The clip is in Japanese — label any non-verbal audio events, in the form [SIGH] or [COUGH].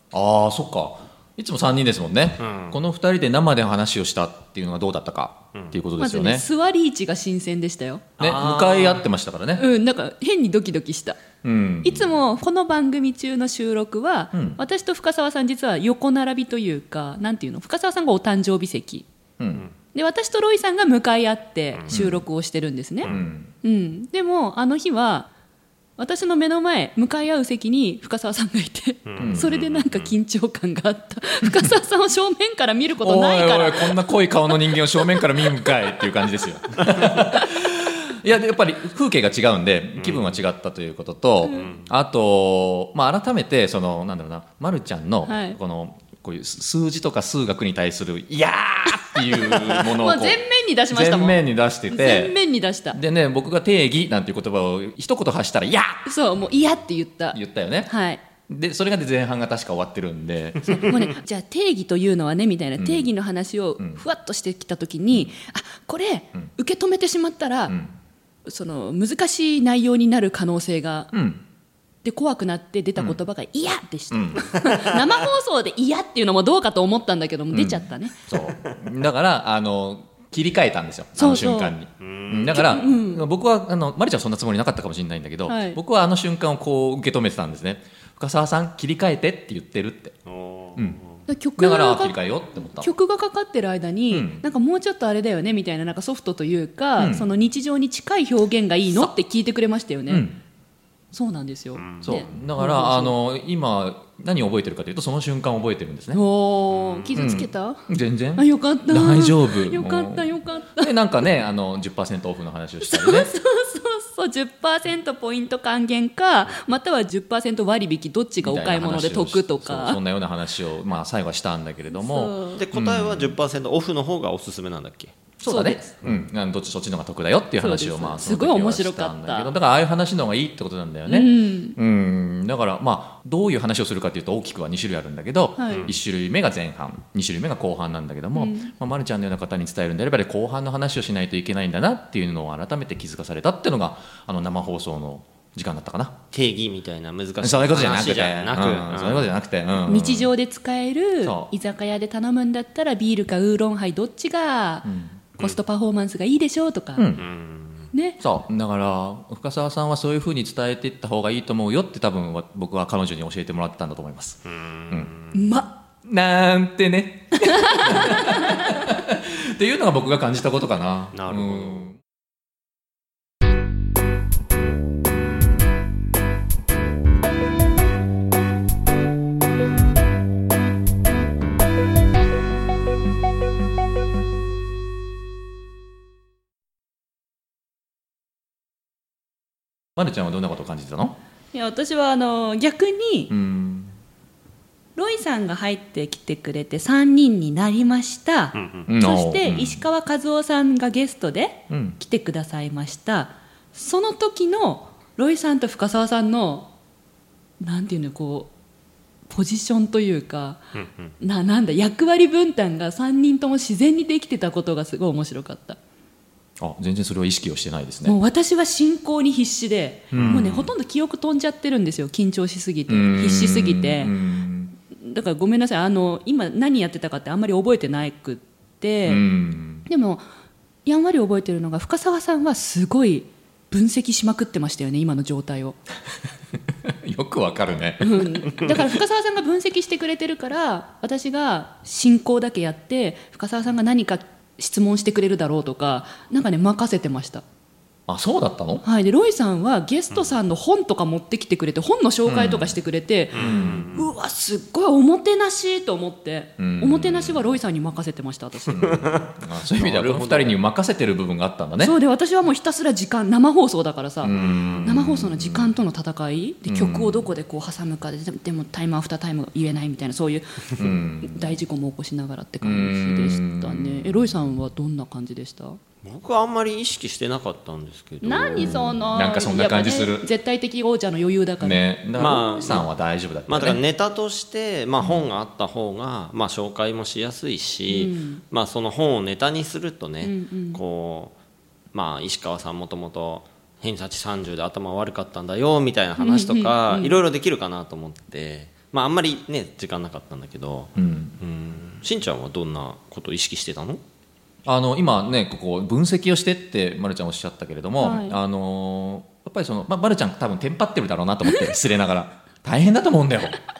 ああそっかいつも3人ですもんね、うんこの2人で生で話をしたっていうのがどうだったかっていうことでますずよね,、ね座り位置が新鮮でしたよねあー向かい合ってましたからねうんなんか変にドキドキしたうんいつもこの番組中の収録は、うん私と深澤さん実は横並びというかなんていうの深澤さんがお誕生日席うんで私とロイさんが向かい合って収録をしてるんですね、ううんんでもあの日は私の目の前向かい合う席に深澤さんがいて、それでなんか緊張感があった深澤さんを正面から見ることないかおいらおいこんな濃い顔の人間を正面から見んかいっていう感じで [LAUGHS] すよいやでやっぱり風景が違うんで気分は違ったということと、あと、まあ、改めてそのなんだろうな、ま、るちゃんのはいこの、こういう数字とか数学に対する「いやー!」っていうものをまこ [LAUGHS] あう全面に出しましたもん全面に出して全て面に出したでね僕が「定義」なんていう言葉を一言発したら「いや!」そうもう嫌って言った言ったよねはいでそれがで前半が確か終わってるん [LAUGHS] でもうね、じゃあ定義というのはねみたいな定義の話をふわっとしてきた時に、あこれ、受け止めてしまったら、んその難しい内容になる可能性がうんで怖くなって出た言葉が「嫌」でした、うん [LAUGHS] 生放送で「嫌」っていうのもどうかと思ったんだけども出ちゃったね、そうだからあの切り替えたんですよあそのうそ瞬う間にうんうんだから、うん僕はあのマリちゃんはそんなつもりなかったかもしれないんだけど、はい僕はあの瞬間をこう受け止めてたんですね深澤さん切り替えてって言ってるって、おーうん、曲だかがらか切り替えようって思った曲がかかってる間に、うんなんかもうちょっとあれだよねみたいななんかソフトというか、うんその日常に近い表現がいいのって聞いてくれましたよね、うんそうなんですよ、んそうねだから、そうそうあの今何を覚えてるかというとその瞬間を覚えてるんですねおー傷つけた、全然あよかった大丈夫よかったもよかったうでなんかねあの10%オフの話をしたり [LAUGHS] ねそうそう10%ポイント還元かまたは10%割引どっちがお買い物で得とみたいな話をしかそうそんなような話を、まあ、最後はしたんだけれどそもうで答えは10%オフの方がおすすめなんだっけそうだねそうでうんあのどっちそっちの方が得だよっていう話そうをですまあすごい面白かっそたの時はしたんだけどだからああいう話の方がいいってことなんだよね、うんうんだからまあどういう話をするかというと大きくは2種類あるんだけど、はい1種類目が前半2種類目が後半なんだけども、うまんあ、まるちゃんのような方に伝えるんであれば後半の話をしないといけないんだなっていうのを改めて気づかされたっていうのがあの生放送の時間だったかな定義みたいな難しいそういうことじゃなくて話じゃなくうんそういうことじゃなくて、うん日常で使えるそう居酒屋で頼むんだったらビールかウーロンハイどっちがコストパフォーマンスがいいでしょうとか、うんねそうだから深澤さんはそういうふうに伝えていった方がいいと思うよって多分わ僕は彼女に教えてもらったんだと思いますうまなんてねっていうのが僕が感じたことかななるほどうんまるちゃんはどんなことを感じてたの？っいや私はあの逆にうん、ロイさんが入ってきてくれて3人になりました、うんうんそしてうん石川和夫さんがゲストでうん、来てくださいましたその時のロイさんと深澤さんのなんていうのこうポジションというかうんうんななんだ役割分担が3人とも自然にできてたことがすごい面白かった、あ全然それを意識をしてないですね。もう私は進行に必死で、うんもうねほとんど記憶飛んじゃってるんですよ緊張しすぎてうん必死すぎてうんだからごめんなさいあの今何やってたかってあんまり覚えてなくって、うんでもやんわり覚えてるのが深澤さんはすごい分析しまくってましたよね今の状 [LAUGHS] 態を、よくわかるね。だから深澤さんが分析してくれてるから私が進行だけやって深澤さんが何か質問してくれるだろうとかなんかね任せてましたあそうだったの？はいでロイさんはゲストさんの本とか持ってきてくれて本の紹介とかしてくれて、うわすっごいおもてなしいと思って、んおもてなしはロイさんに任せてました私、あそういう意味ではこの二人に任せてる部分があったんだね。そうで私はもうひたすら時間生放送だからさ、うん生放送の時間との戦いで曲をどこでこう挟むかでででもタイムアフタータイムが言えないみたいなそういううん大事故も起こしながらって感じでしたねえロイさんはどんな感じでした僕はあんまり意識してなかったんですけど何そのなんかそんな感じするやっぱね絶対的王者の余裕だから、ね。だからまあロイさんは大丈夫だったまあ、よだね。からネタとして、まあ、本があった方が、まあ、紹介もしやすいし、まあ、その本をネタにするとね、こうまあ、石川さんもともと偏差値30で頭悪かったんだよみたいな話とか、いろいろできるかなと思って、まあ、あんまりね時間なかったんだけど、うん。うんしんちゃんはどんなことを意識してたのあの今ねここ分析をしてってまるちゃんおっしゃったけれども、はいあのーやっぱりそのままるちゃん多分テンパってるだろうなと思って [LAUGHS] 失礼ながら大変だと思うんだよ。